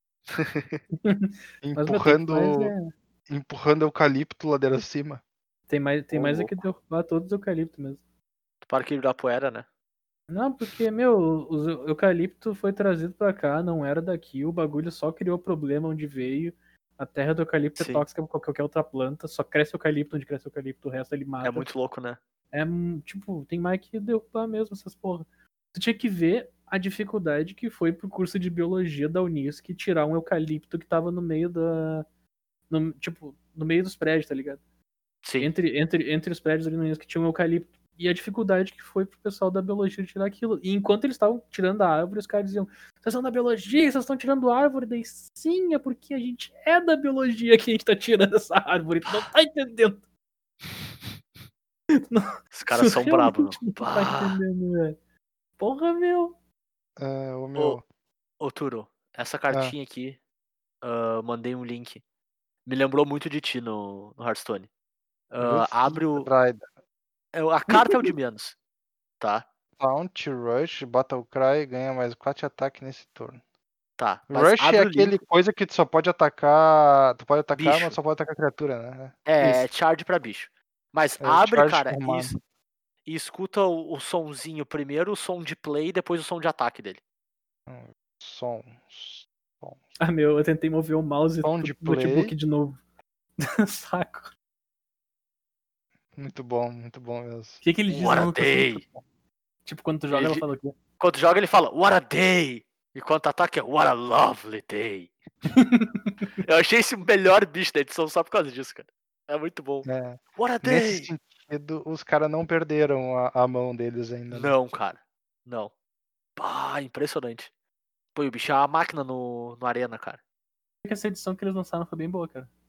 Mas, meu, tem empurrando, mais, é- empurrando eucalipto ladeira acima. tem mais, tem Ô, mais é que derrubar todos os eucaliptos mesmo. Parque da Poeira, né? Não, porque, meu, os eu- eucalipto foi trazido pra cá, não era daqui, o bagulho só criou problema onde veio. A terra do eucalipto Sim. é tóxica pra qualquer outra planta, só cresce eucalipto onde cresce eucalipto, o resto ele mata. É muito louco, né? É, hum, tipo, tem mais que derrubar mesmo essas porra. Tu tinha que ver a dificuldade que foi pro curso de biologia da Unisc tirar um eucalipto que tava no meio da. no- tipo, no meio dos prédios, tá ligado? Sim. Entre, entre, entre os prédios ali no Unisc tinha um eucalipto. E a dificuldade que foi pro pessoal da biologia tirar aquilo. E enquanto eles estavam tirando a árvore, os caras diziam: vocês são da biologia, vocês estão tirando árvore. Daí sim, é porque a gente é da biologia que a gente tá tirando essa árvore. Tu não tá entendendo. Os caras são Tu bravos. realmente meu. não tá Bah. entendendo, velho. Porra, meu. É, o meu. Ô, Turo, essa cartinha aqui, ah, mandei um link. Me lembrou muito de ti no, no Hearthstone. Ah, Luffy, abre o. Rider, é, A carta é o de menos. Tá? Taunt, Rush, Battle Cry, ganha mais 4 de ataque nesse turno. Tá. mas Rush abre é o link. aquele coisa que tu só pode atacar. Tu pode atacar, Bicho. mas só pode atacar criatura, né? É, charge pra bicho. Mas É, abre, charge cara, com e, es- e escuta o, o somzinho primeiro, o som de play, depois o som de ataque dele. Som. Ah, meu, eu tentei mover o mouse Bom do de play. notebook de novo. Saco. Muito bom, muito bom mesmo. O que, que ele diz? What Eu a não consigo- day! Tipo, quando tu joga, ela Ele- fala o quê? Quando joga, ele fala, what a day! E quando ataca, é what a lovely day! Eu achei esse o melhor bicho da edição só por causa disso, cara. É muito bom. É, What a nesse day! sentido, os caras não perderam a, a mão deles ainda. né? Não, cara. Não. Pá, impressionante. Pô, e o bicho é uma máquina no, no arena, cara. "É Que Essa edição que eles lançaram foi bem boa, cara.